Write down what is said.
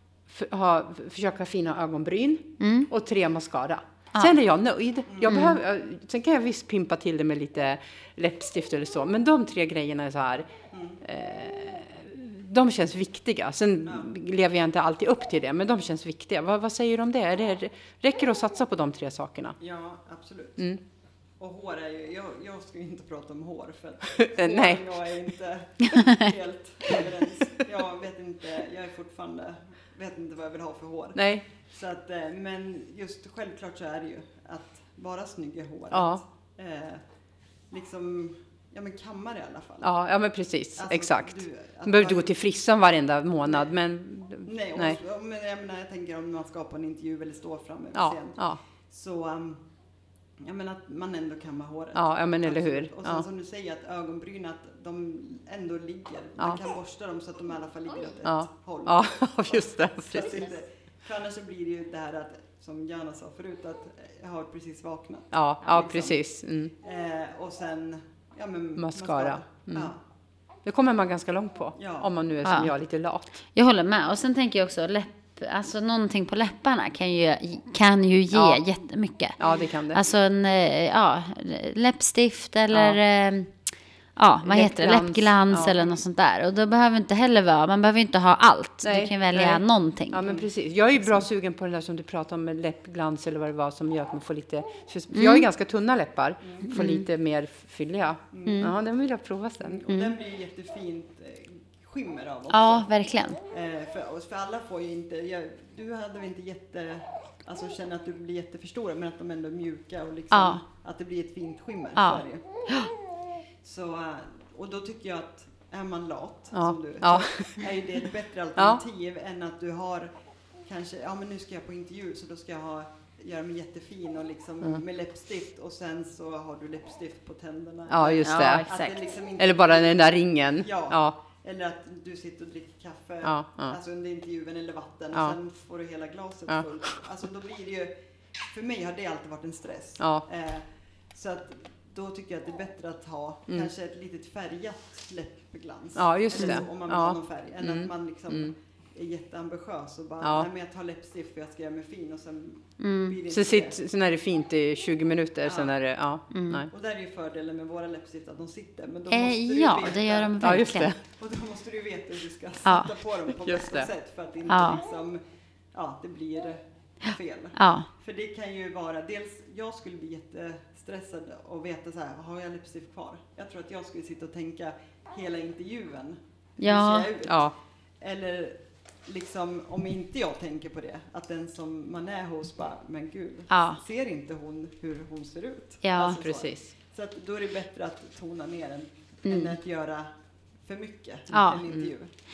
f- ha, f- försöka ha fina ögonbryn. Mm. Och tre, mascara. Ah. Sen är jag nöjd. Jag behöver, eh, sen kan jag visst pimpa till det med lite läppstift eller så, men de tre grejerna är så här Mm. eh, de känns viktiga. Sen lever jag inte alltid upp till det, men de känns viktiga. Vad, vad säger du om det? Är det? Räcker det att satsa på de tre sakerna? Ja, absolut. Mm. Och hår är ju, jag, jag ska ju inte prata om hår för att hår och Nej. jag är inte helt överens. Jag vet inte, jag är fortfarande, vet inte vad jag vill ha för hår. Nej. Så att, eh, men just självklart så är det ju att vara snygg i håret. Ja. Eh, liksom, ja men kammar i alla fall. Ja, ja men precis. Alltså, Exakt. du- att Man behöver inte vara- gå till frissan varenda månad, men... Nej, och, Nej. och- men jag menar, jag tänker om man ska på en intervju eller står framme på Ja, scen. ja, Så, um, jag menar att man ändå kammar håret. ja, ja, men eller hur? Absolut. Och sen Ja, som du säger att ögonbrynen, att de ändå ligger. Man kan borsta dem så att de i alla fall ligger åt ett Ja. håll. ja just det. Så att Precis. inte- För annars så blir det ju det här att, som Jana sa förut, att jag har precis vaknat. Ja, ja Liksom. precis. Mm. Eh, och sen, ja men Mascara. Mm. Ja. Det kommer man ganska långt på, Ja. om man nu är som Ja. jag, lite lat. Jag håller med. Och sen tänker jag också läpp, alltså någonting på läpparna kan ju, kan ju ge Ja. jättemycket. Ja, det kan det. Alltså en, eh, ja, läppstift eller, eh, ja, vad heter det, Läppglans. läppglans Ja. eller något sånt där. Och då behöver inte heller vara, man behöver inte ha allt. Nej, Du kan välja nej. någonting. Ja, men precis. Jag är ju bra sugen på den där som du pratade om med läppglans eller vad det var som gör att man får lite... För Mm. jag har ju ganska tunna läppar, får lite mer fylliga. Mm. Ja, den vill jag prova sen. Och den blir ju jättefint eh, skimmer av också. Ja, verkligen. Eh, för, och för alla får ju inte, jag, du hade väl inte jätte, alltså känna att du blir jätteförstora men att de ändå är mjuka och liksom Ja. att det blir ett fint skimmer. Ja. Så är det ju. Så, eh, och då tycker jag att är man lat, Ja. som du, Ja. så är ju det ett bättre alternativ än att du har kanske, ja men nu ska jag på intervju så då ska jag ha göra mig jättefin och liksom Mm. med läppstift och sen så har du läppstift på tänderna. Ja, just Ja, det. exakt. Att det liksom inte Eller bara den där ringen. Ja. Ja. Eller att du sitter och dricker kaffe Ja, ja. Alltså under intervjun eller vatten Ja. och sen får du hela glaset Ja. fullt. Alltså då blir det ju, för mig har det alltid varit en stress. Ja. Eh, så att då tycker jag att det är bättre att ha kanske ett litet färgat läppglans. Mm. Ja, just eller det. Så, om man vill Ja. ha någon färg. Än Mm. att man liksom Mm. är jätteambitiös och bara, Ja. Mm. nej men jag tar läppstift för jag ska göra mig fin och sen blir det Så inte det. sitt, sen är det fint i 20 minuter, sen är det... Ja, Mm. nej. Och där är ju fördelen med våra läppstift att de sitter. Men då måste Eh, du ja, veta- det gör de Ja, just verkligen. det. Och då måste du veta hur du ska Ja. sätta på dem på Just bästa det. sätt för att inte Ja. liksom, ja, det blir fel. Ja, För det kan ju vara, dels jag skulle bli jättestressad och veta så här, har jag läppstift kvar? Jag tror att jag skulle sitta och tänka hela intervjun. Hur Ja. ser jag ut? Ja, Eller liksom om inte jag tänker på det, att den som man är hos bara, men gud, Ja. ser inte hon hur hon ser ut? Alltså Ja. så. precis. Så att då är det bättre att tona ner än Mm. än att göra för mycket Ja. en intervju.